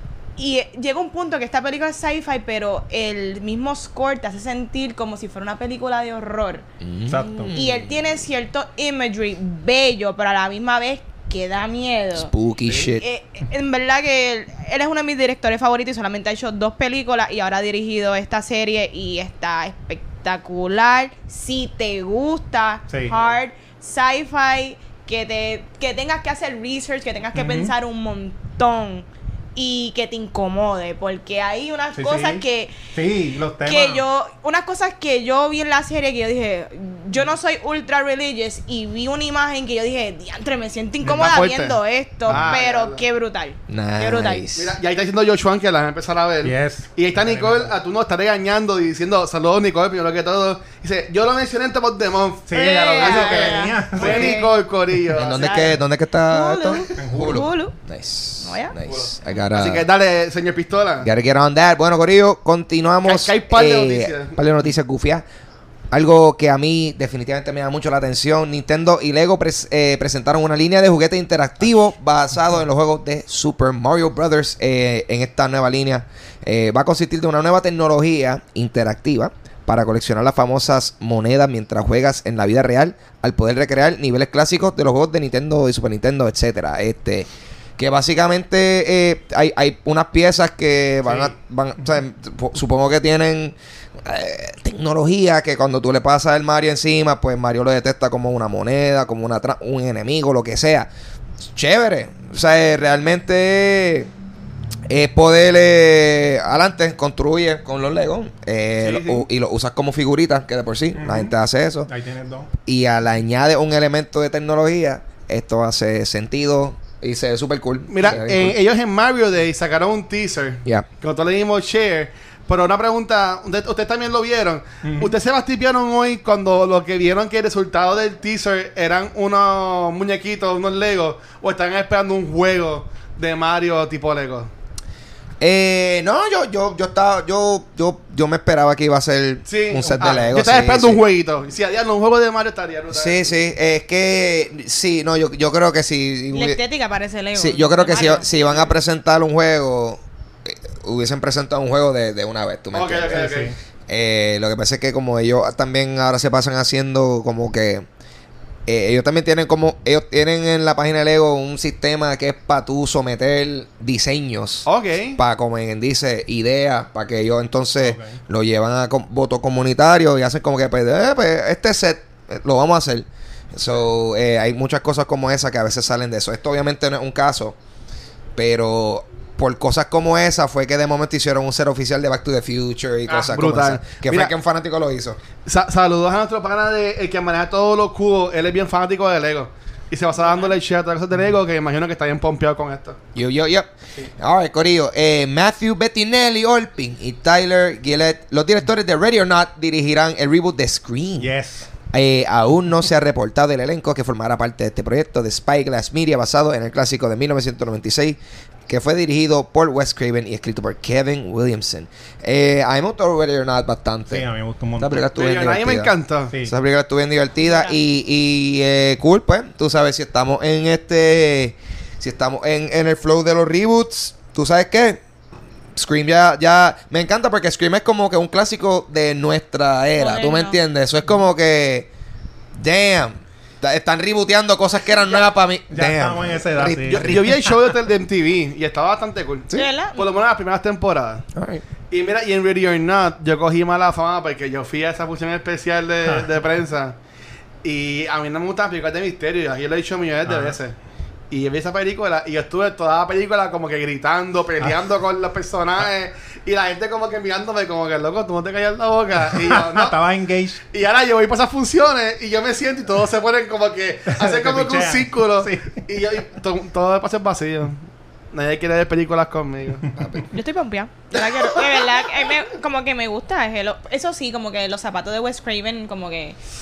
y llega un punto que esta película es sci-fi, pero el mismo score te hace sentir como si fuera una película de horror. Exacto. Y él tiene cierto imagery bello, pero a la misma vez que da miedo. Spooky shit. Eh, en verdad que él, él es uno de mis directores favoritos y solamente ha hecho dos películas y ahora ha dirigido esta serie y está espectacular. Si te gusta Sí. hard sci-fi, que te que tengas que hacer research, que tengas que pensar un montón y que te incomode, porque hay unas Sí, cosas sí. que Sí, los temas. que yo, unas cosas que yo vi en la serie que yo dije, yo no soy ultra religious y vi una imagen que yo dije, diantre, me siento incómoda viendo esto, Ah, pero diablo. qué brutal. Qué brutal. Nice. Mira, y ahí está diciendo Joshua que la van a empezar a ver. Yes. Y ahí está Nicole, a tú no estar regañando y diciendo saludos Nicole, primero que todo. Dice, yo lo mencioné en Top of the Month. Sí, ya lo Eh, dijo que ya, venía. ya. Fue. Nicole Corillo. ¿En dónde es que, dónde que está Hulu. esto? En Hulu. Hulu. Nice. Nice. I gotta, Así que dale, señor Pistola. gotta get on that. Bueno, Corillo, continuamos. Que- que hay par de eh, noticias. par de noticias gufias. Algo que a mí definitivamente me da mucho la atención. Nintendo y Lego pres- eh, presentaron una línea de juguetes interactivos basado en los juegos de Super Mario Brothers. eh, en esta nueva línea eh, va a consistir de una nueva tecnología interactiva para coleccionar las famosas monedas mientras juegas en la vida real al poder recrear niveles clásicos de los juegos de Nintendo y Super Nintendo, etcétera. Este que básicamente eh, hay, hay unas piezas que van Sí. a van, o sea, sup- supongo que tienen eh, tecnología que cuando tú le pasas el Mario encima, pues Mario lo detecta como una moneda, como una tra- un enemigo, lo que sea. Chévere. O sea, eh, realmente es poder eh, adelante, construye con los Legos eh, Sí, lo- sí. u- y lo usas como figuritas, que de por sí la gente hace eso. Ahí tienes dos. Y al añade un elemento de tecnología, esto hace sentido y se ve súper cool. Mira, eh, cool. ellos en Mario Day sacaron un teaser. Ya. Que nosotros le dimos share. Pero una pregunta, ¿ustedes usted también lo vieron? ¿Ustedes se bastipiaron hoy cuando lo que vieron que el resultado del teaser eran unos muñequitos, unos Legos? ¿O están esperando un juego de Mario tipo Lego? Eh, no, yo, yo, yo estaba, yo, yo, yo me esperaba que iba a ser Sí. un set de Ah, Lego. Yo estaba sí, esperando sí. un jueguito. Si había un juego de Mario estaría brutal. Sí, sí, es que sí, no, yo, yo creo que si La estética parece Lego. sí, yo creo que si, si van a presentar un juego, eh, hubiesen presentado un juego de, de una vez, tú me Ok, entiendes? ok, ok. Sí, sí. Eh, lo que pasa es que como ellos también ahora se pasan haciendo como que eh, ellos también tienen como ellos tienen en la página de Lego un sistema que es para tú someter diseños. Ok. para como quien dice ideas para que ellos entonces lo llevan a com- voto comunitario y hacen como que pues, eh, pues, este set eh, lo vamos a hacer. So eh, hay muchas cosas como esa que a veces salen de eso. Esto obviamente no es un caso pero por cosas como esa fue que de momento hicieron un set oficial de Back to the Future y Ah, cosas brutal. como esa que Mira- fue que un fanático lo hizo Sa- saludos a nuestro pana de el que maneja todos los cubos. Él es bien fanático de Lego. Y se va a estar dándole share a todas cosas de Lego que imagino que está bien pompeado con esto. Yo, yo, yo. Alright, Corillo. Eh, Matthew Bettinelli Olpin y Tyler Gillette, los directores de Ready or Not, dirigirán el reboot de Scream. Yes. Eh, aún no se ha reportado el elenco que formará parte de este proyecto de Spyglass Media basado en el clásico de 1996 que fue dirigido por Wes Craven y escrito por Kevin Williamson. Eh, a mí me gustó Ready or Not bastante. Sí, a mí me gustó un Esa montón. película estuvo a mí me encantó. Sí. Esa película estuvo bien divertida y, y eh, cool, pues. Tú sabes, si estamos en este. si estamos en, en el flow de los reboots, ¿tú sabes qué? Scream ya, ya... Me encanta porque Scream es como que un clásico de nuestra era. ¿Tú me entiendes? Eso es como que... Damn. Están rebooteando cosas que eran nuevas para mí. Ya Damn. estamos en esa edad, Re- sí. Yo, yo vi el show de, de MTV y estaba bastante cool. Por lo menos las primeras temporadas. Y mira, y en Ready or Not, yo cogí mala fama porque yo fui a esa función especial de, de prensa. Y a mí no me gustan las películas de misterio. Y aquí lo he dicho millones de veces. Y vi esa película y yo estuve toda la película como que gritando, peleando con los personajes. Y la gente como que mirándome como que, loco, tú no te callas la boca. Y yo, no. Estaba engaged. Y ahora yo voy para esas funciones y yo me siento y todos se ponen como que hacen como que un círculo. Sí. Y yo y to- todo el paso es vacío. Nadie quiere ver películas conmigo. Yo estoy pompeada. De verdad que- de verdad, que me- como que me gusta. Eso sí, como que los zapatos de Wes Craven, como que